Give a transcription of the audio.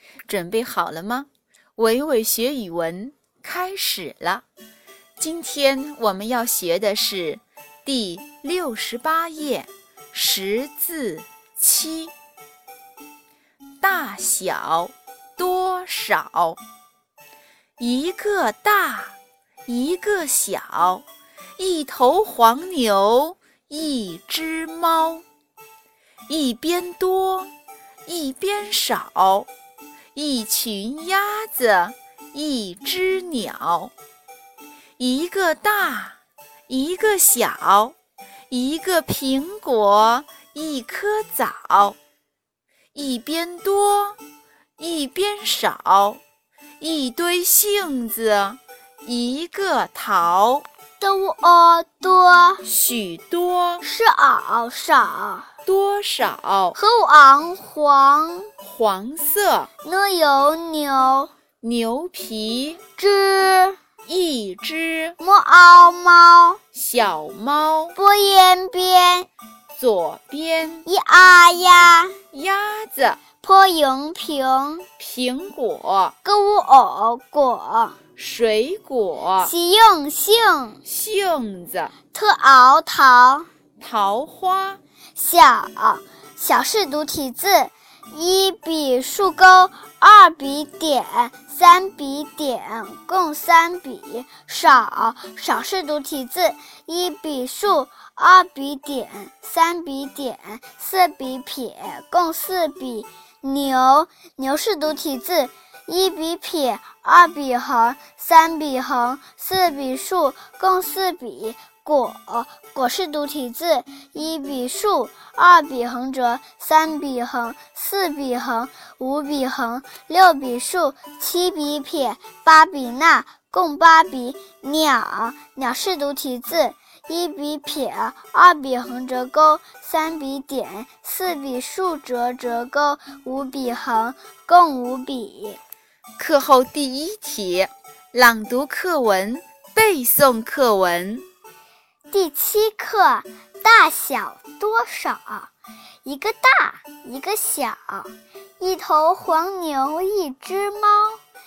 准备好了吗？伟伟学语文开始了。今天我们要学的是第六十八页识字七，大小多少？一个大，一个小，一头黄牛，一只猫，一边多，一边少。一群鸭子，一只鸟，一个大，一个小，一个苹果，一颗枣，一边多，一边少，一堆杏子，一个桃，都哦多许多，是袄少，多少，和昂黄黄色，呢有牛牛皮，只一只么凹猫小猫，波烟边左边一啊呀鸭子。坡影平苹果、歌舞偶果水果、喜应杏杏子、特敖桃桃花、小小是独体字，一笔竖钩，二笔点，三笔点，共三笔。少少是独体字，一笔竖，二笔点，三笔点，四笔撇，共四笔。牛牛是独体字，一笔撇，二笔横，三笔横，四笔竖，共四笔。果果是独体字，一笔竖，二笔横折，三笔横，四笔横，五笔横，六笔竖，七笔撇，八笔捺，共八笔。鸟鸟是独体字，一笔撇，二笔横折钩，三笔点，四笔竖折折钩，五笔横，共五笔。课后第一题，朗读课文，背诵课文。第七课大小多少？一个大，一个小，一头黄牛，一只猫，